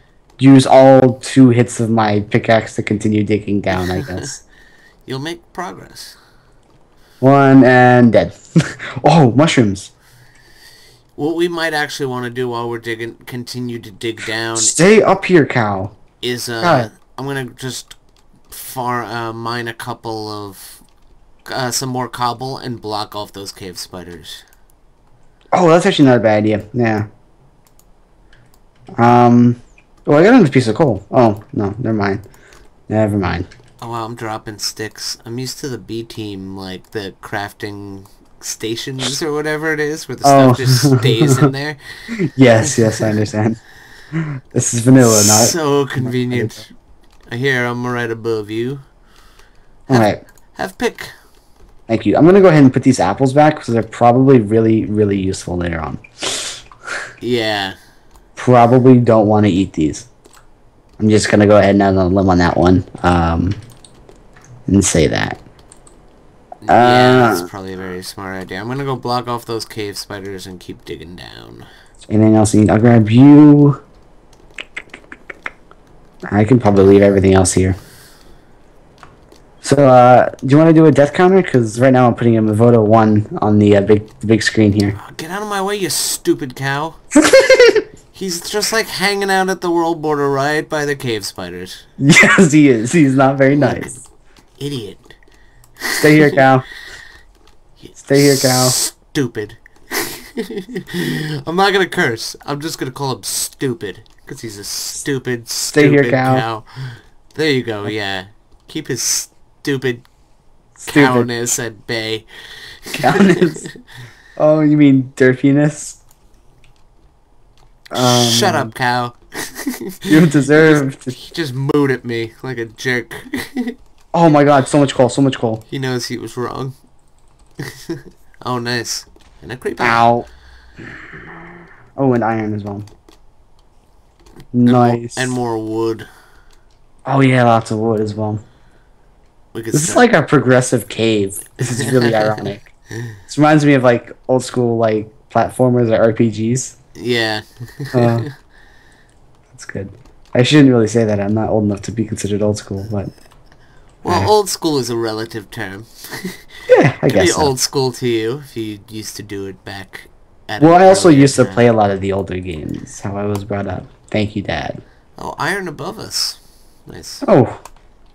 use all two hits of my pickaxe to continue digging down. I guess. You'll make progress. One and dead. oh, mushrooms. What we might actually want to do while we're digging, continue to dig down, Stay up here, cow. is uh, Alright. I'm gonna just far uh, mine a couple of uh, some more cobble and block off those cave spiders. Oh, that's actually not a bad idea. Yeah. Um. Oh, I got another piece of coal. Oh no, never mind. Never mind. Oh wow, I'm dropping sticks. I'm used to the B team, like the crafting stations or whatever it is, where the Oh. stuff just stays in there. Yes, yes, I understand. this is vanilla, not. so convenient. Here, I'm right above you. All right. Have pick. Thank you. I'm gonna go ahead and put these apples back because they're probably really, really useful later on. Yeah. Probably don't want to eat these. I'm just gonna go ahead and out on a limb on that one. Um, and say that. Yeah, Uh, that's probably a very smart idea. I'm gonna go block off those cave spiders and keep digging down. Anything else you need? I'll grab you. I can probably leave everything else here. So, uh, do you want to do a death counter? Because right now I'm putting a Mevoda 1 on the uh, big the big screen here. Get out of my way, you stupid cow. He's just like hanging out at the world border right by the cave spiders. yes, he is. He's not very nice. Idiot. Stay here, cow. Stay here, cow. Stupid. I'm not gonna curse. I'm just gonna call him stupid. Because he's a stupid, Stay stupid here, cow. There you go, yeah. Keep his stupid, Stupid. cowness at bay. Cowness? Oh, you mean derpiness? Um, Shut up, cow. You deserve to... He just mooed at me like a jerk. Oh my god, so much coal, so much coal. he knows he was wrong. oh, nice. And a creeper. Ow. Oh, and iron as well. And more- Nice. And more wood. Oh yeah, lots of wood as well. We This is like a progressive cave. This is really ironic. This reminds me of like old school like platformers or RPGs. Yeah. Uh, that's good. I shouldn't really say that. I'm not old enough to be considered old school, but well, old school is a relative term. yeah, I guess. so. old school to you if you used to do it back at Well, I also used to play a lot of the older games. How I was brought up. Thank you, Dad. Oh, iron above us. Nice. Oh,